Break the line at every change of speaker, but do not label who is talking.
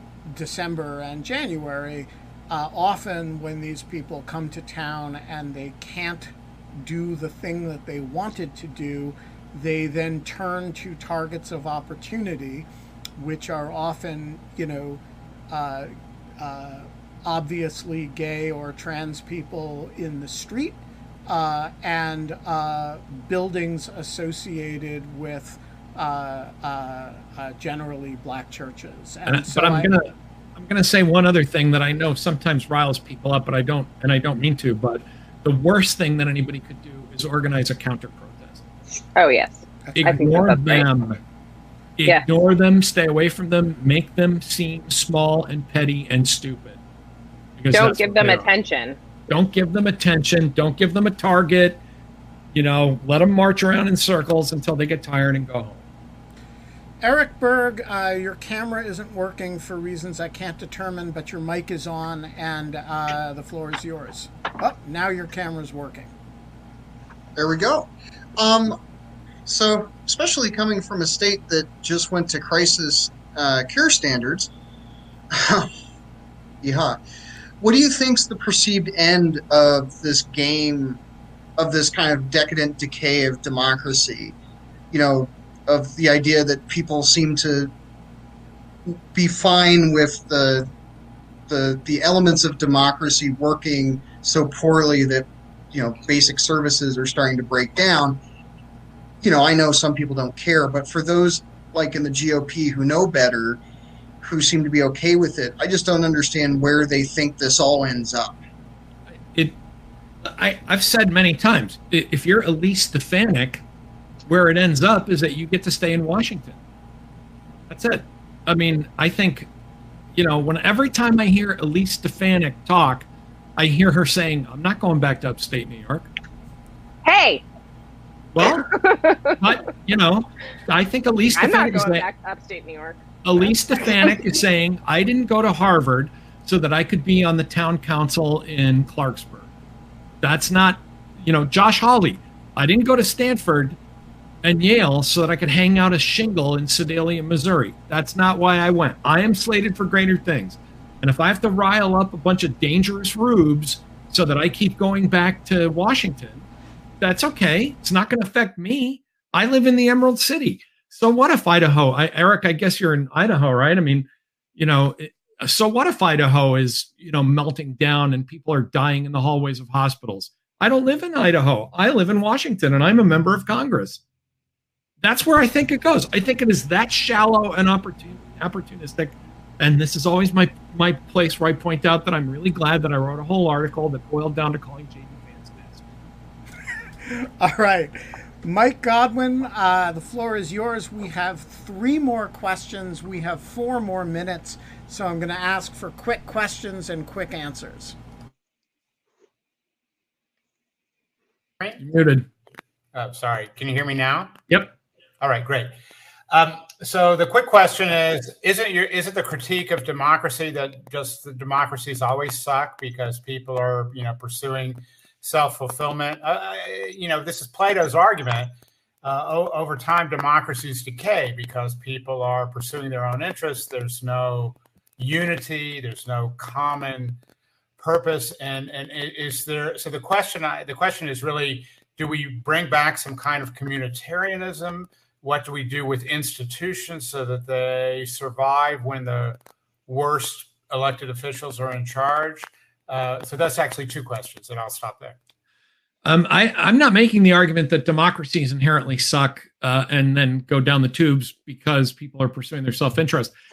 December and January, uh, often when these people come to town and they can't do the thing that they wanted to do, they then turn to targets of opportunity, which are often, you know, uh, uh, obviously gay or trans people in the street, uh, and uh, buildings associated with uh, uh, uh, generally black churches.
And so but I'm I, gonna I'm gonna say one other thing that I know sometimes riles people up, but I don't, and I don't mean to. But the worst thing that anybody could do is organize a counter protest.
Oh yes,
ignore them. Right. Ignore yeah. them. Stay away from them. Make them seem small and petty and stupid.
Don't give them attention.
Don't give them attention. Don't give them a target. You know, let them march around in circles until they get tired and go home.
Eric Berg, uh, your camera isn't working for reasons I can't determine, but your mic is on and uh, the floor is yours. Oh, now your camera's working.
There we go. Um, so, especially coming from a state that just went to crisis uh, care standards, yeah. What do you think's the perceived end of this game, of this kind of decadent decay of democracy? You know, of the idea that people seem to be fine with the the the elements of democracy working so poorly that you know basic services are starting to break down. You know, I know some people don't care, but for those like in the GOP who know better, who seem to be okay with it, I just don't understand where they think this all ends up.
It, I, I've said many times, if you're Elise Stefanik, where it ends up is that you get to stay in Washington. That's it. I mean, I think, you know, when every time I hear Elise Stefanik talk, I hear her saying, "I'm not going back to upstate New York."
Hey.
Well, but you know, I think Elise
I'm not
Stefanik is
going back to upstate New York.
Elise Stefanik is saying, "I didn't go to Harvard so that I could be on the town council in Clarksburg." That's not, you know, Josh Hawley. I didn't go to Stanford and Yale so that I could hang out a shingle in Sedalia, Missouri. That's not why I went. I am slated for greater things. And if I have to rile up a bunch of dangerous rubes so that I keep going back to Washington, that's okay. It's not going to affect me. I live in the Emerald City. So what if Idaho? I, Eric, I guess you're in Idaho, right? I mean, you know, it, so what if Idaho is, you know, melting down and people are dying in the hallways of hospitals? I don't live in Idaho. I live in Washington and I'm a member of Congress. That's where I think it goes. I think it is that shallow and opportun- opportunistic. And this is always my my place where I point out that I'm really glad that I wrote a whole article that boiled down to calling JD Vance an.
All right. Mike Godwin, uh, the floor is yours. We have three more questions. We have four more minutes. So I'm going to ask for quick questions and quick answers.
Right?
Muted.
Oh, sorry. Can you hear me now?
Yep.
All right, great. Um, so the quick question is: Isn't your is it the critique of democracy that just the democracies always suck because people are you know pursuing self fulfillment? Uh, you know, this is Plato's argument. Uh, over time, democracies decay because people are pursuing their own interests. There's no unity. There's no common purpose. And and is there? So the question I, the question is really: Do we bring back some kind of communitarianism? what do we do with institutions so that they survive when the worst elected officials are in charge? Uh, so that's actually two questions, and I'll stop there.
Um, I, I'm not making the argument that democracies inherently suck uh, and then go down the tubes because people are pursuing their self-interest.